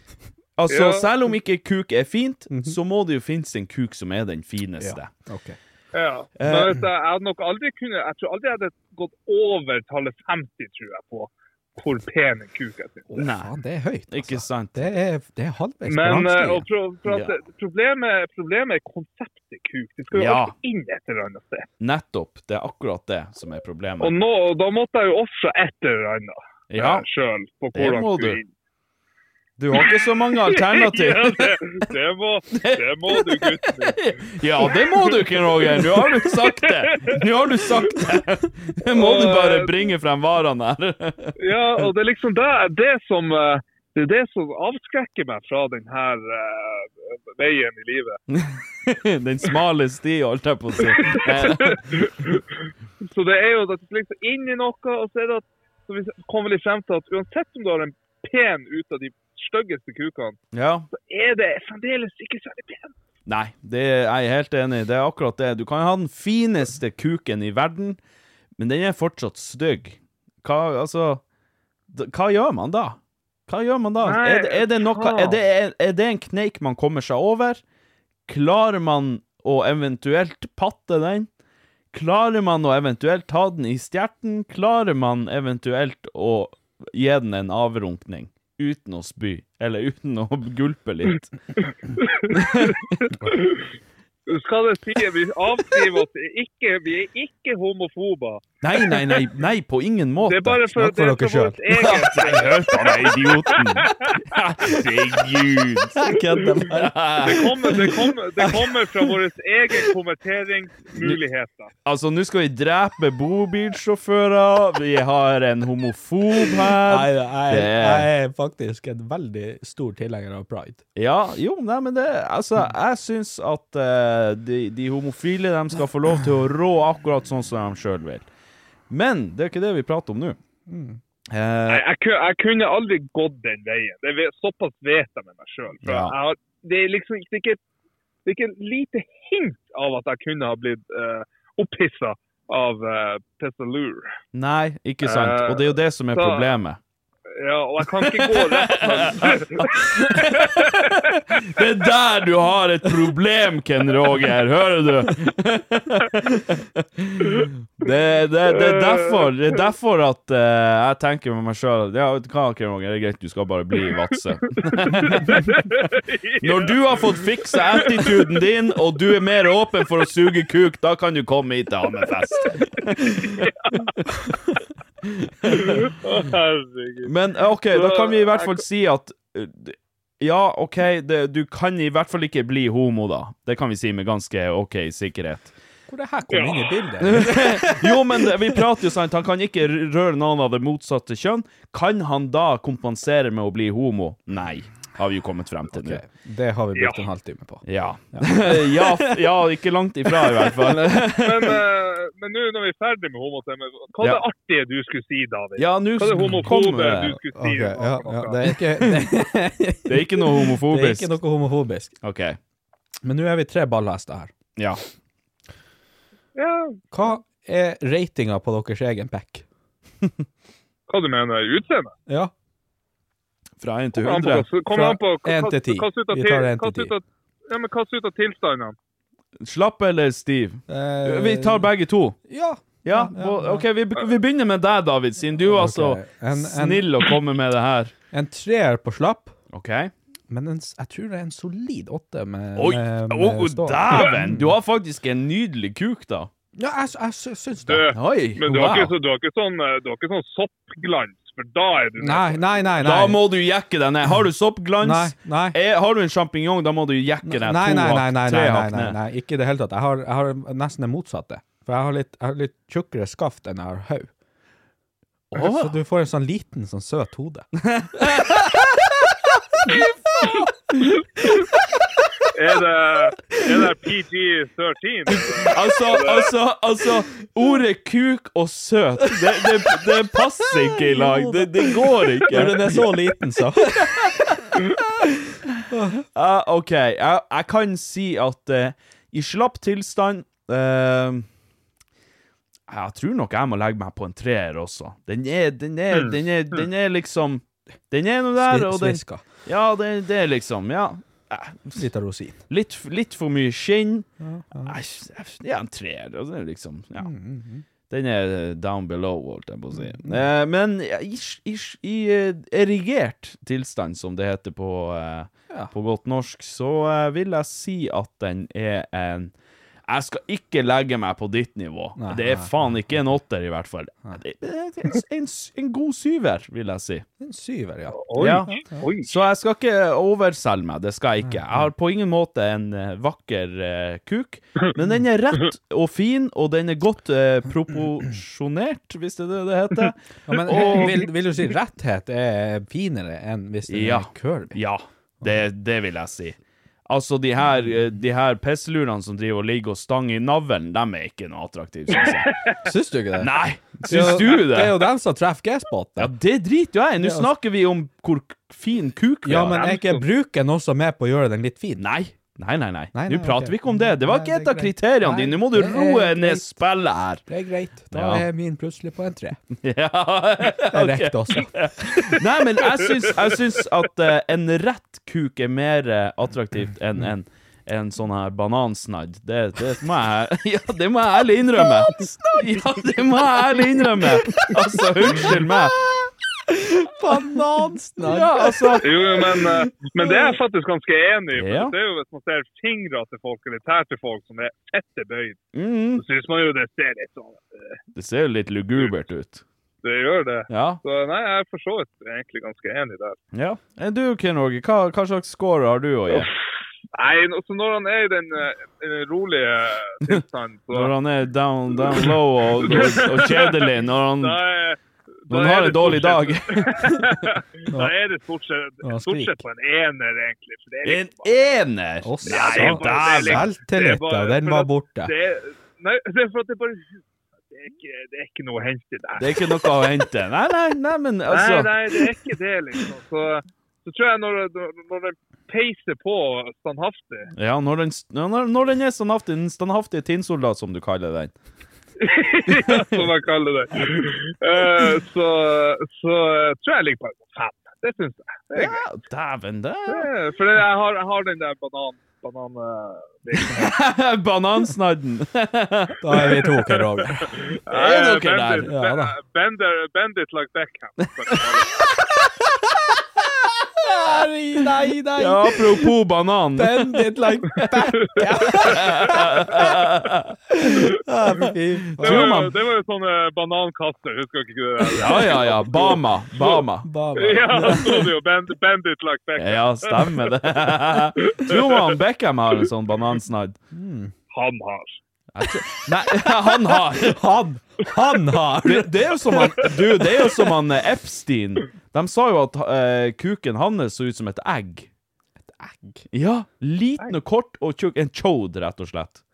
Altså, Ja. selv om ikke kuk er fint, så må det jo finnes en kuk som er den fineste. Ja. Men Eh, vet du, jeg hadde nok aldri kunne, jeg tror aldri jeg hadde gått over tallet 50, tror jeg, på hvor pen en kuk jeg synes. Nei, Faen, det er høyt. ikke sant? Det er, det er halvveis på Men eh, rangstigen. og pro, for at, Ja. problemet, problemet er konseptet kuk. Det skal jo Ja. alltid inn et eller annet sted. Nettopp. Det er akkurat det som er problemet. Og nå, og da måtte jeg jo ofre et eller annet ja, sjøl på Det hvordan må det skulle du. inn. du har ikke så mange alternativ. Ja, det, det, må, det må du, gutten min. Ja, det må du ikke, Roger. Nå har du sagt det. Nå har du sagt det. Nå må du bare bringe frem varene her. Ja, og det er liksom det, det som eh, det er det som avskrekker meg fra denne veien i livet. Den smale sti, holdt jeg på å si. Eh, Så det er jo at du skal liksom inn i noe, og så er det at så vi kommer litt frem til at uansett om du har en pen ut av de styggeste kukene, Ja. så er det fremdeles ikke særlig pen. Nei, det er jeg er helt enig i. Det er akkurat det. Du kan ha den fineste kuken i verden, men den er fortsatt stygg. Hva, altså d- Hva gjør man da? Hva gjør man da? Nei, er, det, er, det noe, hva? er, det, er, er det en kneik man kommer seg over? Klarer man å eventuelt patte den? Klarer man å eventuelt ta den i stjerten? Klarer man eventuelt å gi den en avrunkning? Uten å spy, eller uten å gulpe litt. Skal det si vi avskriver oss ikke, vi er ikke homofober. Nei, nei, nei, nei, på ingen måte. Det er bare for, Snakk det for dere er for vårt eget Han er idioten. Herregud. Jeg kødder bare. Det kommer, det kommer, det kommer fra våre egne konverteringsmuligheter. Altså, nå skal vi drepe bobilsjåfører, vi har en homofob Nei, her. jeg, Det- jeg er faktisk en veldig stor tilhenger av pride. Ja, jo, nei, men det Altså, jeg syns at eh, de, de homofile, de skal få lov til å rå akkurat sånn som de sjøl vil. Men det er ikke det vi prater om nå. Eh, Jeg, jeg, ku- jeg kunne aldri gått den veien. Det vet, såpass vet jeg med meg sjøl. Ja. Det er liksom ikke- det er ikke det er ikke et lite hint av at jeg kunne ha blitt uh, opphissa av uh, Pessalur. nei, ikke sant. Eh, Og det er jo det som er Så- problemet. Ja, og jeg kan ikke gå rett til Det er der du har et problem, Ken Roger, hører du? Det, det, det, er, derfor, det er derfor at eh, jeg tenker med meg sjøl Ja, vet du hva, Ken Roger, det er greit, du skal bare bli i Vadsø. Når du har fått fiksa attituden din, og du er mer åpen for å suge kuk, da kan du komme hit til Hammerfest. Herregud. Men eh, OK, da kan vi i hvert fall si at eh, Ja, OK, det, du kan i hvert fall ikke bli homo, da. Det kan vi si med ganske OK sikkerhet. Hvor det her kom Ja. inn i bildet? Jo, men det- vi prater jo sant, han kan ikke r- røre noen av det motsatte kjønn. Kan han da kompensere med å bli homo? Nei, har vi jo kommet frem til nå. Ok, Det har vi brukt en halvtime på. Ja. ja. f- Ja, ikke langt ifra i hvert fall. Men, eh, men nå når vi er ferdig med homotemaet, hva er det Ja. artige du skulle si, David? Ja, nå Hva er det kom homofobe eh, du det. skulle si? Ok, ja, Akkurat? ja. Det er ikke, det, Det er ikke noe det er homofobisk. ikke noe homofobisk. OK. Men nå er vi tre ballhester her. Ja. Ja, Hva er ratinga på deres egen pack? Hva du mener? Utseende? Ja, Fra 1 til Kommer an på 100. hva- kommer altså, an på hva- Fra en til ti. hva- hva slutter Vi tar til- en til hva slutter- Ja, men hva slutter tilstandene? Slapp eller stiv? eh, Vi tar begge to. Ja. Ja, Ja, ja, og- ja. OK, vi, vi begynner med deg, David, siden du er så Ok, en- en- snill å komme med det her. En treer på slapp, OK? men en, s- jeg tror det er en solid åtte med, Oi! med, eh, med Å, stål. dæven! Du har faktisk en nydelig kuk, da. Ja, jeg, s- jeg sy- syns Du, det. Oi! men du har, ikke, så- du, har ikke sånn, eh, du har ikke sånn soppglans, for da er du Nei, nei, nei. nei. Da må du jekke deg ned. Har du soppglans? Nei, nei. Er, har du en sjampinjong, da må du jekke Nei, deg nei, to nei, nei, hakk, nei, tre nei, hakk nei, ned. nei, ikke i det hele tatt. Jeg har, jeg har nesten det motsatte. For jeg har litt, jeg har litt tjukkere skaft enn jeg har hode. Så du får en sånn liten, sånn søt hode. Er det, er det PG-13? Altså, altså, altså Ordet kuk og søt, det, det, det passer ikke i lag. Det, det går ikke. Når den er så liten, så. Ja, OK, jeg, jeg kan si at eh, i slapp tilstand eh, Jeg tror nok jeg må legge meg på en treer også. Den er, den er, den er, den er liksom Den er nå der, og den Sviska. Ja, det, det er liksom Ja. Litt av rosin. Litt, litt for mye skinn. Æsj, æsj, Det er en treer, altså, det er liksom. Ja. Mm, Den er eh, down below, holdt jeg på å si. Eh, men ja, i, s- i, s- i eh, erigert tilstand, som det heter på, eh, Ja. på godt norsk, så eh, vil jeg si at den er en jeg skal ikke legge meg på ditt nivå. Nei, det er nei, faen ikke en åtter, i hvert fall. Det det er en, en, s- en god syver, vil jeg si. En syver, ja. Oi, Ja. oi. Så jeg skal ikke overselge meg, det skal jeg ikke. Jeg har på ingen måte en eh, vakker eh, kuk, men den er rett og fin, og den er godt eh, proporsjonert, hvis det er det det heter. ja men Og- vil, vil du si retthet er finere enn hvis den Ja. er curvy? Ja, det, det vil jeg si. Altså, de her, eh, de her pisslurene som driver og ligger og stanger i navlen, dem er ikke noe attraktive, syns jeg. Syns du ikke det? Nei, syns du Det det? er jo dem som treffer G-spoten. Ja, det driter jo jeg i. Nå snakker vi om hvor fin kuk vi Ja, har. men er ikke bruken også med på å gjøre den litt fin? Nei. Nei, nei, nei. Nei, Nå nei, ok. prater vi ikke om det. Det var Nei, ikke det et er av greit. kriteriene dine. Nå må du Nei, det er roe ned greit. spillet her. Det er greit. Da Ja. er min plutselig på en tre. Ja. Det rekte også. Nei, men jeg syns, jeg syns at eh, en rett kuk er mer eh, attraktivt enn en, en sånn her banansnadd. Det, det, må jeg, ja, det må jeg ærlig innrømme. Ja, det må jeg ærlig innrømme. Altså, unnskyld meg. Banansnarr! Ja, altså Jo, jo, men, eh, men det er jeg faktisk ganske enig i. for Ja. Det er jo Hvis man ser fingra til folk eller tær til folk som er fette bøyd, mm, så syns man jo det ser litt sånn eh, Det ser jo litt lugubert ut. Det gjør det. Ja. Så nei, jeg er for så vidt egentlig ganske enig der. ja. Eh, Du, Ken Åge, hva, hva slags score har du å gi Nei, altså når han er i den, eh, i den rolige tilstanden, når så han er down, down low og, og, og kjedelig? Når han, da er da når han er Mm. har det en dårlig stort dag? sett- da er det stort sett, Ja, stort skrik. sett på en ener, egentlig. For det er En ener! Også, Nei, altså, så- det er litt- det er Selvtillit, ja. bare- Den for var at borte. Det, nei, det er for at det bare Det er ikke, det er ikke noe å hente der. Det er ikke noe å hente. Nei, nei, nei, men Nei, altså nei, det er ikke det, liksom. Så, så tror jeg når, når- når den peiser på standhaftig Ja, når den, når, når den er standhaftig, den standhaftige tinnsoldat, som du kaller den. som jeg kaller det, eh, så, så tror jeg jeg ligger på en fem. Det syns jeg. Det er Ja, dæven, det er- greit. For jeg har, jeg har den der banan... banan eh, liksom. Banansnadden! Da er vi to, Ken Roger. Er dere Eh, bend der? it- Ja da. Bend, it- bend it like Beckham. Nei, nei! Ja, apropos banan. Bend it like back! Ja, fy Det faen. var, man- jo- det var jo sånn eh, banankasse, husker dere ikke det? der? Ja, ja, ja. Bama. Bama. Baba. Ja, da sto det jo bend, bend it like Beckham. Ja, stemmer det. Tror man Beckham har en sånn banansnadd? Han har. Jeg tror, nei, han har! Han! Han har! Det, det er jo som han Du, det er jo som han eh, Epstein. De sa jo at eh, kuken hans så ut som et egg. Egg. Ja. Liten og kort og tjukk. En chode, rett og slett.